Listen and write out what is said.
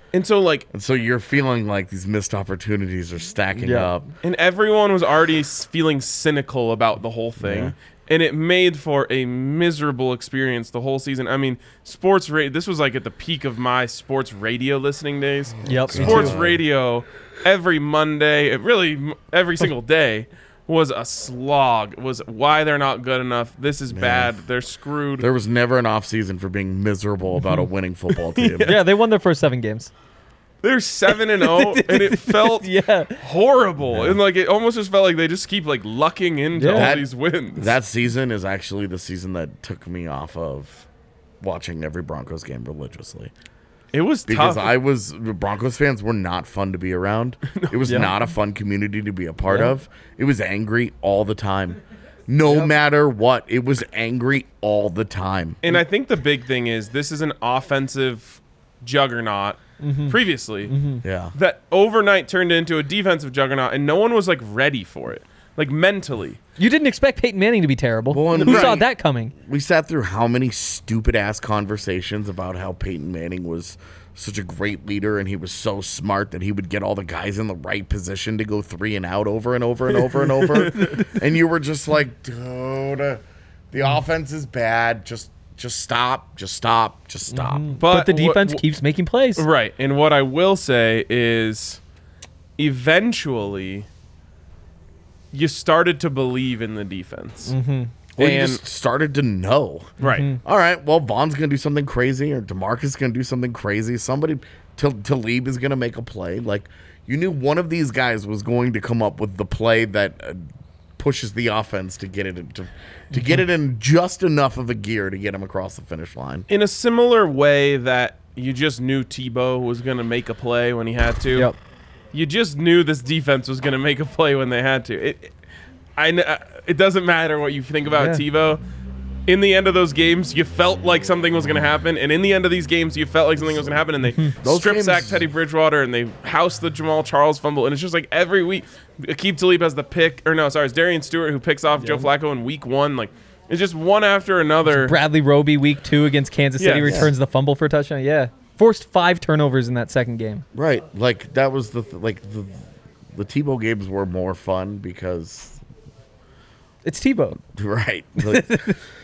and so like And so you're feeling like these missed opportunities are stacking Yeah. up. and everyone was already s- feeling cynical about the whole thing and it made for a miserable experience the whole season i mean sports ra- this was like at the peak of my sports radio listening days Yep. sports radio every monday it really m- every single day was a slog was why they're not good enough this is bad they're screwed There was never an off season for being miserable about a winning football team. Yeah, they won their first seven games. they're 7 and 0 and it felt Yeah. horrible and like it almost just felt like they just keep like lucking into Yeah. all That- these wins That season is actually the season that took me off of watching every Broncos game religiously it was because tough I was Broncos fans were not fun to be around. It was not a fun community to be a part of. It was angry all the time. No matter what, it was angry all the time. And I think the big thing is this is an offensive juggernaut Mm-hmm. previously Yeah. that overnight turned into a defensive juggernaut, and no one was like ready for it, like mentally. You didn't expect Peyton Manning to be terrible. Well, and Who saw right. that coming? We sat through how many stupid ass conversations about how Peyton Manning was such a great leader and he was so smart that he would get all the guys in the right position to go three and out over and over and over and over. and you were just like, dude, the offense is bad. Just just stop. Just stop. Just stop. But, the wha- defense wha- keeps making plays. Right. And what I will say is eventually you started to believe in the defense. Mm-hmm. Well, you And- just started to know. Right. All right, well, Vaughn's going to do something crazy, or DeMarcus going to do something crazy. Somebody, Tal- Talib is going to make a play. Like, you knew one of these guys was going to come up with the play that uh, pushes the offense to get it in, to, to get it in just enough of a gear to get him across the finish line. In a similar way that you just knew Tebow was going to make a play when he had to. Yep. you just knew this defense was going to make a uh, play when they had to. It, I, kn- it doesn't matter what you think about Yeah. Tebow. in the end of those games, you felt like something was going to happen, and in the end of these games, you felt like something was going to happen, and they Those strip games- sack Teddy Bridgewater and they house the Jamal Charles fumble, and it's just like every week, Akeem Talib has the pick, or no, sorry, it's Darian Stewart who picks off Joe Flacco in week one, like. It's just one after another. Bradley Roby week two against Kansas City Yeah. returns the fumble for a touchdown. Yeah, forced five turnovers in that second game. Right. Like that was the th- like the the Tebow games were more fun because It's Tebow. right. Like,